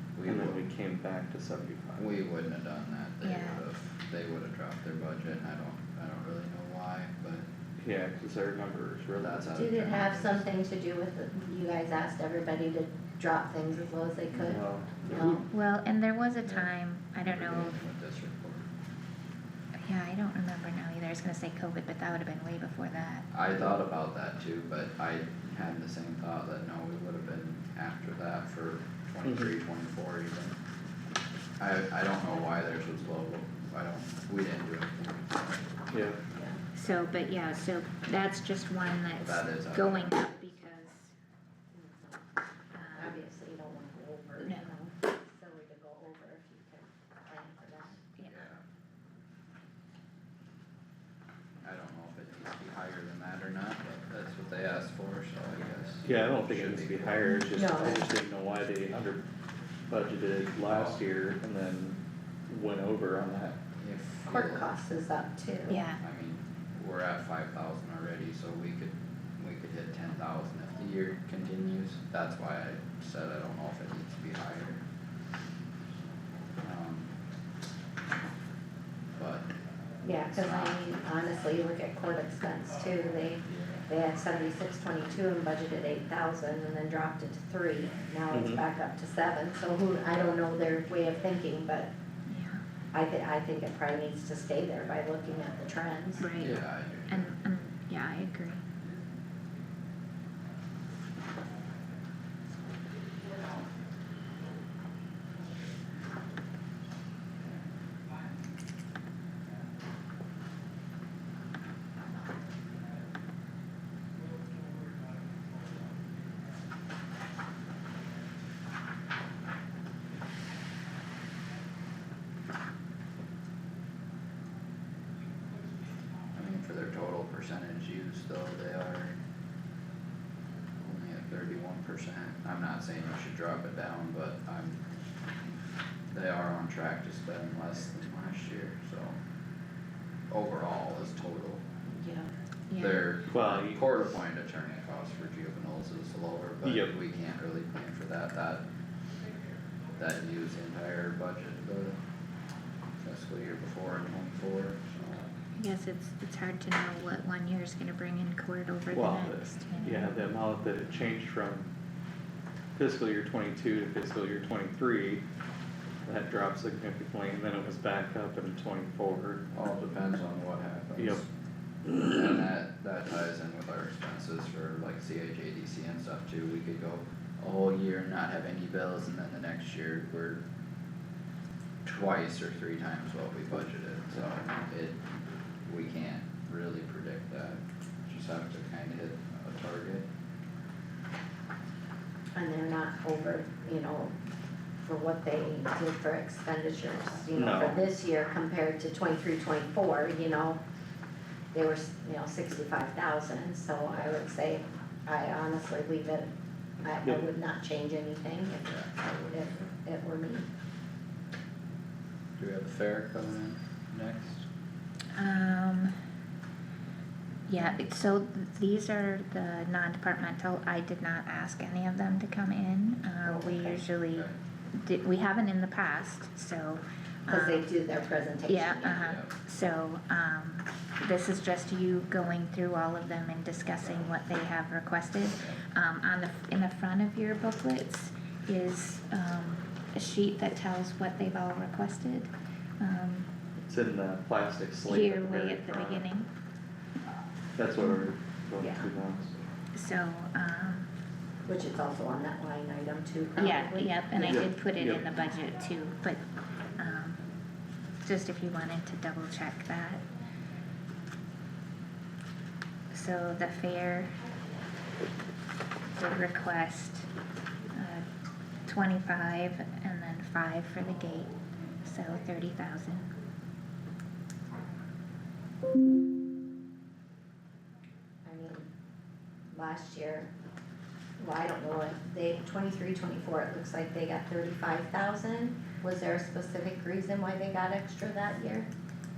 We and then would- we came back to seventy-five. We wouldn't have done that, they Yeah. would've, they would've dropped their budget, I don't, I don't really know why, but Yeah, cause our numbers were that's how. Did it turned have out. something to do with, the- you guys asked everybody to drop things as low as they could? No. No? Well, and there was a Yeah. time, I don't know, Remember With this report, if- yeah, I don't remember now either, I was gonna say COVID, but that would've been way before that. I thought about that too, but I had the same thought that no, we would've been after that for twenty-three, Mm-hmm. twenty-four even. I, I don't know why theirs was low, I don't, we didn't do anything, Yeah, So, but yeah, so that's just one That is that's up. going up because. um, Obviously, you don't wanna go over, you No. know, it's silly to go over if you can plan for that. yeah. yeah. I don't know if it needs to be higher than that or not, but that's what they asked for, so I guess. yeah, I don't think it Should needs to be be. higher, it's just, I No. just didn't know why they under budgeted last year and then went over on that. If Court you- costs is up too. Yeah, I mean, we're at five thousand already, so we could, we could hit ten thousand if the year continues, that's why I said I don't know if it needs to be higher. Um, But, Yeah, cause I mean, honestly, you look at court expense too, they, they had seventy-six twenty-two and budgeted eight thousand and then dropped it to three. Now it's Mhm. back up to seven, so who, I don't know their way of thinking, but yeah, I thi- I think it probably needs to stay there by looking at the trends. right, yeah, I do, and, and, yeah, I agree. I mean, for their total percentage used though, they are only at thirty-one percent, I'm not saying you should drop it down, but I'm, they are on track to spend less than last year, so. Overall is total. Yeah, Yeah. Their Well, you- court appointed attorney cost for juveniles is lower, but Yep. we can't really plan for that, that. That used the entire budget the fiscal year before in twenty-four, so. I guess it's, it's hard to know what one year is gonna bring in court over the Well, the- next, you know? Yeah, the amount that it changed from fiscal year twenty-two to fiscal year twenty-three, that dropped significantly, and then it was back up in twenty-four. All depends on what happens. Yep. And that, that ties in with our expenses for like CHADC and stuff too, we could go a whole year and not have any bills and then the next year we're twice or three times what we budgeted, so it, we can't really predict that, just have to kinda hit a target. and they're not over, you know, for what they did for expenditures, you know, No. for this year compared to twenty-three, twenty-four, you know. They were, s- you know, sixty-five thousand, so I would say, I honestly leave it, I, I Yep. would not change anything Yeah, I if, would. if it were me. Do we have the fair coming in next? Um, yeah, it- so th- these are the non-departmental, I did not ask any of them to come in, uh, Oh, we okay. usually, Okay. did, we haven't in the past, so. Cause they um, do their presentation. Yeah, yeah. uh-huh, so, um, this is just you going through all of them and discussing what they have requested. Um, on the, in the front of your booklets is, um, a sheet that tells what they've all requested, um, It's in the plastic slate here at the way very at the front. beginning. That's what we're going Yeah. to now, so. So, um, Which is also on that line item too, probably. yeah, yep, and I Yeah. did put it in Yeah. the budget too, but, um, just if you wanted to double check that. So the fair did request, uh, twenty-five and then five for the gate, so thirty thousand. I mean, last year, well, I don't know, if they, twenty-three, twenty-four, it looks like they got thirty-five thousand. Was there a specific reason why they got extra that year?